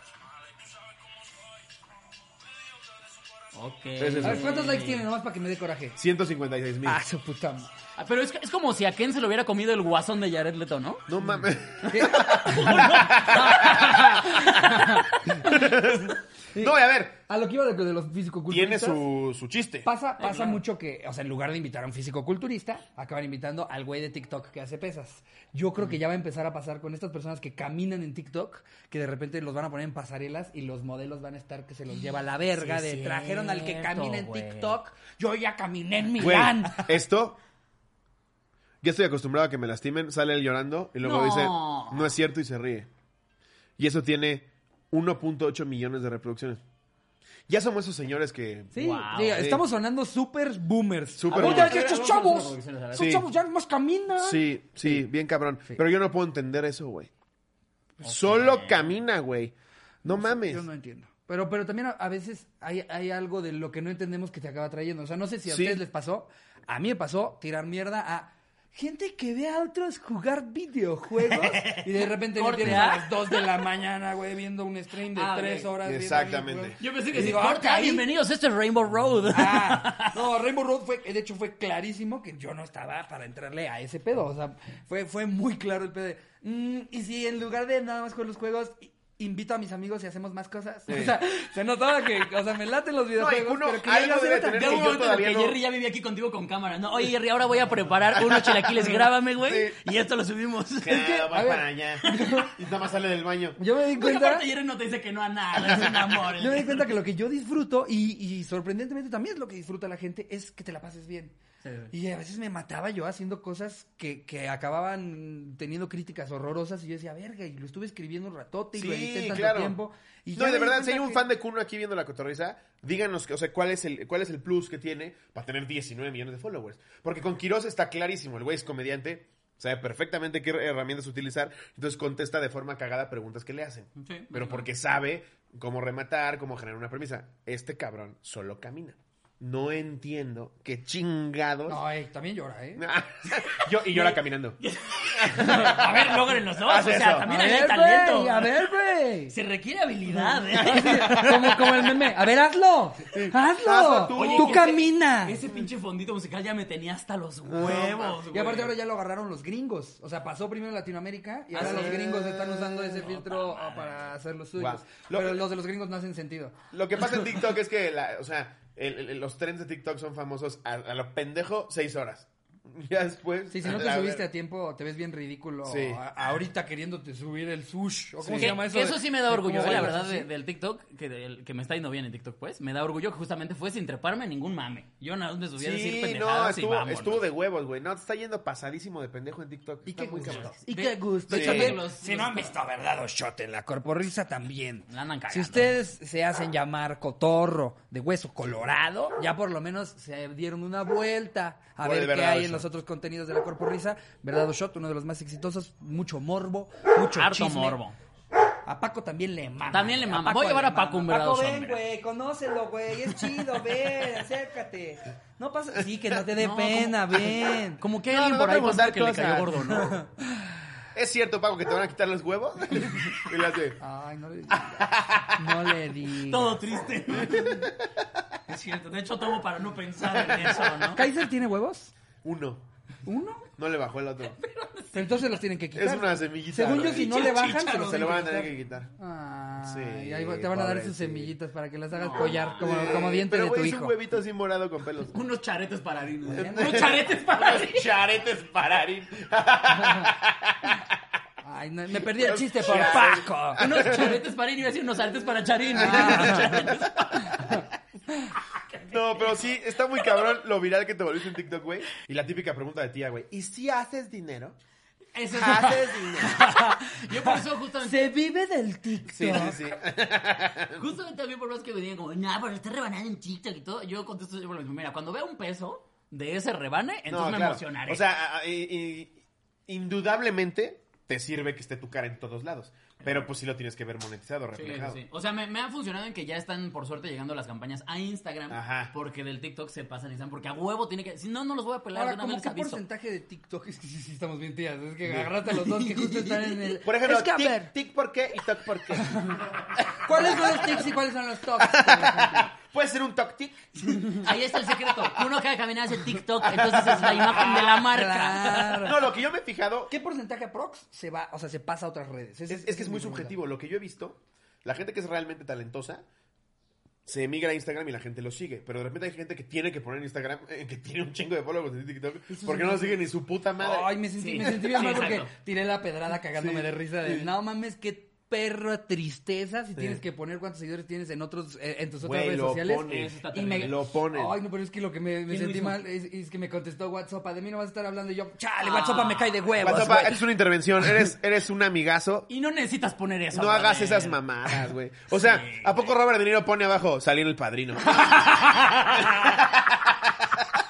Ok. Es A eso. ver, ¿cuántos likes tiene nomás para que me dé coraje? 156 mil. Ah, su puta madre. Ah, Pero es, es como si a Ken se lo hubiera comido el guasón de Jared Leto, ¿no? No mames. ¿Qué? No, y a ver. A lo que iba de, de los físico-culturistas. Tiene su, su chiste. Pasa, pasa mucho que, o sea, en lugar de invitar a un físico culturista, acaban invitando al güey de TikTok que hace pesas. Yo Mm. creo que ya va a empezar a pasar con estas personas que caminan en TikTok, que de repente los van a poner en pasarelas y los modelos van a estar que se los lleva a la verga Sí, de es trajeron al que cierto, camina en güey. TikTok. Yo ya caminé en Güey, Milán. esto. Ya estoy acostumbrado a que me lastimen. Sale él llorando y luego No. dice, no es cierto y se ríe. Y eso tiene 1.8 millones de reproducciones. Ya somos esos señores que... Sí, Wow. sí, Sí. estos Estamos sonando super boomers. Super Oye, boomers. estos Vamos a las chavos. reproducciones, a ver. Estos Sí. chavos ya más caminan. Sí, sí, bien cabrón. Pero yo no puedo entender eso, güey. Solo camina, güey. No mames. Yo no entiendo. Pero, pero también a, a veces hay, hay algo de lo que no entendemos que te acaba trayendo. O sea, no sé si a Sí. ustedes les pasó. A mí me pasó tirar mierda a gente que ve a otros jugar videojuegos y de repente me Corte, tienes a ¿ah? las 2 de la mañana, güey, viendo un stream de Ah, 3 güey. horas. viendo Exactamente. videojuegos. Yo pensé Y que sí. digo, ah, Eh, Corta, caí. bienvenidos, este es Rainbow Road. Ah, no, Rainbow Road fue, de hecho fue clarísimo que yo no estaba para entrarle a ese pedo. O sea, fue, fue muy claro el pedo de, "Mm, y si en lugar de nada más con los juegos, i- invito a mis amigos y hacemos más cosas. O sea, se notaba que, o sea, me laten los videojuegos, uno- pero que ya algo no se debe metan. tener Ya hubo un Yo momento en el que todavía no- Jerry ya vivía aquí contigo con cámara. No, oye Jerry, ahora voy a preparar unos chilaquiles, grábame, güey. Sí. Y esto lo subimos. Es que, Claro, va a ver. para allá. Y nada más sale del baño. Yo me di Porque cuenta... aparte Jerry no te dice que no a nada, es un amor. eh. Yo me di cuenta que lo que yo disfruto, y, y sorprendentemente también es lo que disfruta la gente, es que te la pases bien. Sí. Y a veces me mataba yo haciendo cosas que, que acababan teniendo críticas horrorosas y yo decía, verga, y lo estuve escribiendo un ratote y lo edité Sí, tanto claro. tiempo. Y ya no, de me di verdad, si hay cuenta un que- fan de Kuno aquí viendo la cotorriza, díganos, que, o sea, ¿cuál es, el, cuál es el plus que tiene para tener 19 millones de followers. Porque con Quiroz está clarísimo, el güey es comediante, sabe perfectamente qué herramientas utilizar, entonces contesta de forma cagada preguntas que le hacen. Sí, Pero bueno. porque sabe cómo rematar, cómo generar una premisa. Este cabrón solo camina. No entiendo qué chingados. No, eh, también llora, ¿eh? Yo, y llora caminando. A ver, logren los dos. Haz o sea, eso. también a, hay ver, talento. güey, a ver, güey. Se requiere habilidad, ¿eh? Como, como el meme. A ver, hazlo. Hazlo. Hazlo tú. tú Oye, que camina. Ese, ese pinche fondito musical ya me tenía hasta los huevos, güey. Y aparte ahora ya lo agarraron los gringos. O sea, pasó primero en Latinoamérica y ahora Ah, sí. los gringos están usando ese filtro ah, para hacer los suyos. Guau. Lo- Pero los de los gringos no hacen sentido. Lo que pasa en TikTok es que, la- o sea, el- el- los trends de TikTok son famosos a, a lo pendejo seis horas. Ya después. Sí, si no te la subiste a ver- tiempo, te ves bien ridículo. Sí. a- ahorita queriéndote subir el sush. ¿O cómo Sí. se llama eso? Que eso sí me da de orgullo, cómo eh, la bailas verdad, así. de- del TikTok, que, del- que me está yendo bien en TikTok, pues. Me da orgullo que justamente fue sin treparme ningún mame. Yo nada más me subí a decir Sí, no, pendejadas y estuvo, vámonos. estuvo de huevos, güey. No, te está yendo pasadísimo de pendejo en TikTok. Y Está qué muy gusto. cabrón. Y De- qué gusto. de Y hecho, también, los- si los- no han visto verdad o shot en la corporrisa también. La andan cagando. Si ustedes se hacen llamar cotorro de hueso colorado, ya por lo menos se dieron una vuelta a Por el ver qué verdad o hay en shot. los otros contenidos de la corporrisa. Verdad o shot, uno de los más exitosos, mucho morbo, mucho Harto chisme. morbo. A Paco también le mama. También le güey. mama. Voy a llevar le a mama. Paco un verdadero Paco, ven, sombra. güey, conócelo, güey, es chido, ven, acércate. No pasa, sí, que no te dé No, pena, como- ven. Como que No, alguien no, por no ahí podemos pasó dar que le cayó cosas. gordo, ¿no? ¿Es cierto, Paco, que te van a quitar los huevos? y le hace, Ay, no le digas. No le digas. Todo triste. Es cierto. De hecho, tomo para no pensar en eso, ¿no? ¿Kaiser tiene huevos? uno. ¿Uno? No le bajó el otro. Pero entonces los tienen que quitar. Es una semillita. Según yo, güey. si no le bajan, Chícharo. los Se lo van a tener tienen que quitar. Ah, Sí, y ahí va- te van a dar pobre, sus sí. semillitas para que las hagas collar como, Sí, como diente pero, de güey, tu Es hijo. un huevito así morado con pelos. Unos charetes para Arín. güey. Unos charetes para Arín. Charetes para Arín. Ay, no, me perdí el chiste por Chale. Paco. Unos charetes para Arín. Iba a decir unos aretes para Charín. No, pero sí, está muy cabrón lo viral que te volviste en TikTok, güey. Y la típica pregunta de tía, güey. ¿Y si haces dinero? Eso es ¿Haces dinero? Yo por eso justamente, Se vive del TikTok. Sí, sí, sí. justamente a mí por más que me digan como, nah, pero está rebanado en TikTok y todo, yo contesto siempre lo mismo. Mira, cuando vea un peso de ese rebane, entonces No, me claro. emocionaré. O sea, a- a- y- y- indudablemente te sirve que esté tu cara en todos lados. Pero pues sí lo tienes que ver monetizado, Sí, reflejado. sí, sí. O sea, me, me ha funcionado en que ya están, por suerte, llegando las campañas a Instagram. Ajá. Porque del TikTok se pasan y están. Porque a huevo tiene que. Si no, no los voy a pelar. Ahora, de una como vez les qué aviso. porcentaje de TikTok es que sí, sí estamos bien tías, es que agarraste a los dos que justo están en el... Por ejemplo, es que a tic, ver, tic por qué y toc por qué. ¿cuáles son los tics y cuáles son los tocs? por ejemplo? Puede ser un toc tic. Ahí está el secreto. Uno acaba de caminar hace TikTok, entonces es la imagen de la marca. Claro. No, lo que yo me he fijado ¿Qué porcentaje aprox se va, o sea, se pasa a otras redes? Ese es, es que es mi muy pregunta. subjetivo. Lo que yo he visto, la gente que es realmente talentosa se emigra a Instagram y la gente lo sigue. Pero de repente hay gente que tiene que poner en Instagram, eh, que tiene un chingo de followers en TikTok, porque no lo sigue ni su puta madre. Ay, me sentí, Sí. me sentí bien Sí, mal porque exacto. tiré la pedrada cagándome Sí. de risa de, no mames, qué perro tristeza si Sí. tienes que poner cuántos seguidores tienes en otros eh, en tus otras Güey, redes lo sociales. ponen. Eso está Y me- Lo ponen. Ay, no, pero es que lo que me, me ¿Quién lo sentí hizo? mal es, es que me contestó WhatsApp, de mí no vas a estar hablando y yo, chale, Ah. WhatsApp me cae de huevos. Guatzapa, güey. eres una intervención, eres, eres un amigazo. Y no necesitas poner eso. No hagas brother. esas mamadas, güey. O sea, Sí. ¿a poco Robert De Niro pone abajo, salí en el padrino?